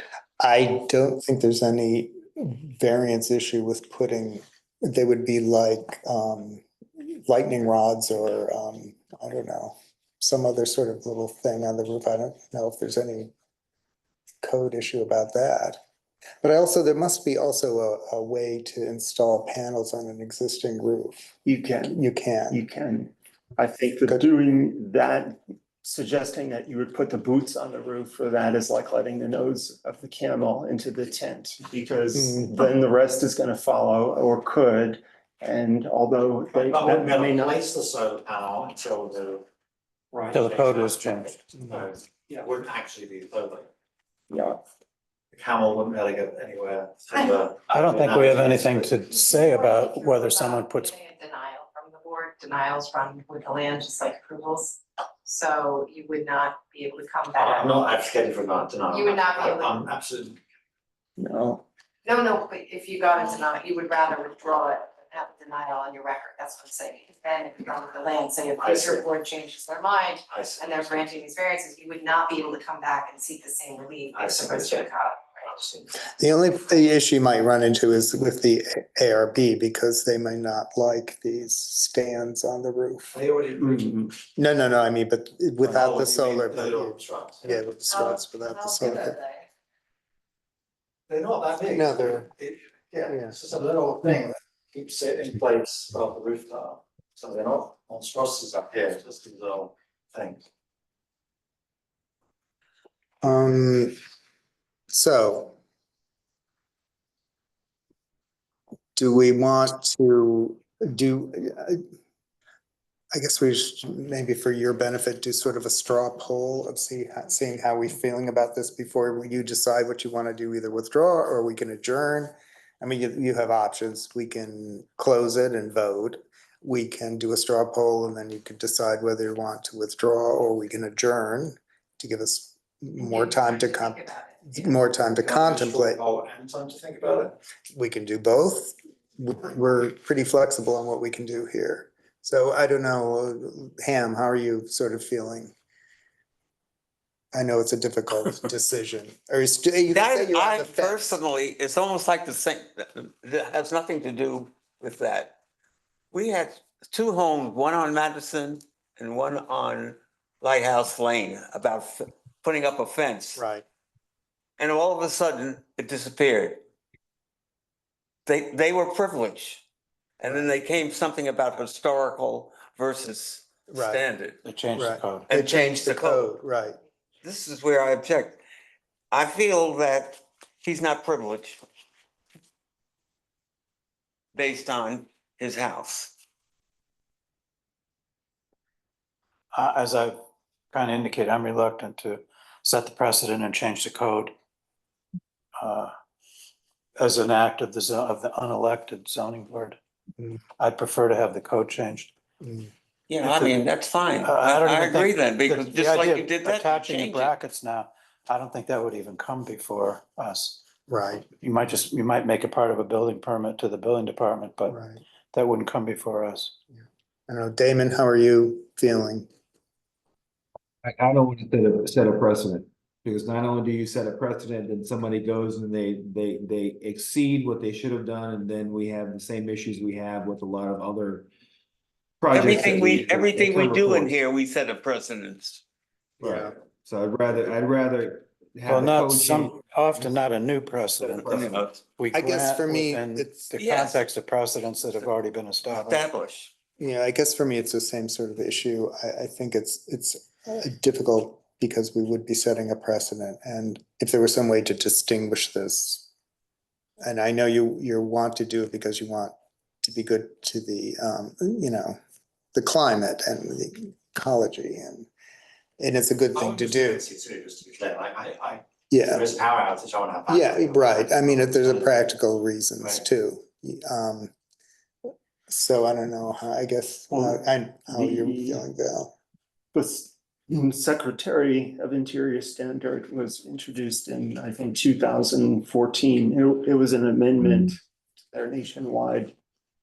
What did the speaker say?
I don't think there's any variance issue with putting, they would be like um lightning rods or um, I don't know, some other sort of little thing on the roof. I don't know if there's any code issue about that. But I also, there must be also a a way to install panels on an existing roof. You can, You can. you can. I think that doing that, suggesting that you would put the boots on the roof for that is like letting the nose of the camel into the tent. Because Mm. then the rest is gonna follow or could. And although they, But we're that may gonna not, place the solar panel until the. Right. Till the code was changed. So, yeah, it wouldn't actually be solar. yeah, The camel wouldn't really go anywhere. uh, I I don't think we have anything to say about whether someone puts, Getting a Denial from the board, denials from with the land, just like approvals. So you would not be able to come I'm back. not advocating for that denial. You would not be I- able- I'm absolutely, no. No, no, but if you got a denial, you would rather withdraw it than have a denial on your record. That's what I'm saying. Then if you come with the land, say if I see. your board changes their mind I see. and they're granting these variances, you would not be able to come back and seek the same relief I as see. opposed to a cop. The only the issue you might run into is with the ARB because they may not like these stands on the roof. They already. Mm, No, no, no, I mean, but Oh, without you the mean solar, The little but trucks. yeah, with the spots, without the solar. They're not that big. No, they're- It- Yeah, yeah. it's just a little thing that keeps it in place above the roof tile, so they're not monstrosities up here, it's just these little things. Um, so. Do we want to do, I- I guess we should, maybe for your benefit, do sort of a straw poll of see, seeing how we feeling about this before you decide what you want to do, either withdraw or we can adjourn. I mean, you, you have options. We can close it and vote. We can do a straw poll and then you could decide whether you want to withdraw or we can adjourn to give us more time to comp, Think about it. more time to Can I just contemplate. roll And time to think about it. We can do both. We're we're pretty flexible on what we can do here. So I don't know, Ham, how are you sort of feeling? I know it's a difficult decision, or is, you can say That, you have I the fence. personally, it's almost like the same, that has nothing to do with that. We had two homes, one on Madison and one on Lighthouse Lane, about f- putting up a fence. Right, And all of a sudden, it disappeared. They, they were privileged. And then they came something about historical versus Right. standard they changed the Right. code. and changed the code. right. This is where I object. I feel that he's not privileged based on his house. Uh, As I kind of indicated, I'm reluctant to set the precedent and change the code uh, as an act of the, zo- of the unelected zoning board. Mm. I'd prefer to have the code changed. Mm. You know, I mean, that's fine. Uh, I I don't I even think agree then, The- because the just like idea you of did that, you Attaching the change it. brackets now, I don't think that would even come before us. Right, You might just, you might make it part of a building permit to the building department, but right. that wouldn't come before us. I don't know, Damon, how are you feeling? I, I don't want to set a, set a precedent, because not only do you set a precedent, then somebody goes and they, they, they exceed what they should have done, and then we have the same issues we have with a lot of other projects that Everything we, that everything we come do in before. here, we set a precedence. Right, so I'd rather, I'd rather have. Well, the not code some, change. often not a new precedent. Precedent. We I guess grant for me, within it's- The Yes. context of precedents that have already been established. Establish. Yeah, I guess for me, it's the same sort of issue. I, I think it's, it's uh, difficult because we would be setting a precedent. And if there was some way to distinguish this, and I know you, you want to do it because you want to be good to the, um, you know, the climate and the ecology and, and it's a good thing to do. Too, just to be clear, like, I, I, Yeah. there is power outage, I wanna have. that. Yeah, right. I mean, if there's a practical reasons Right. too. Um, so I don't know how, I guess, uh, Well, I, how you're the- feeling, Val. But s- mm, Secretary of Interior Standard was introduced in, I think, two thousand fourteen. It, it was an amendment to their nationwide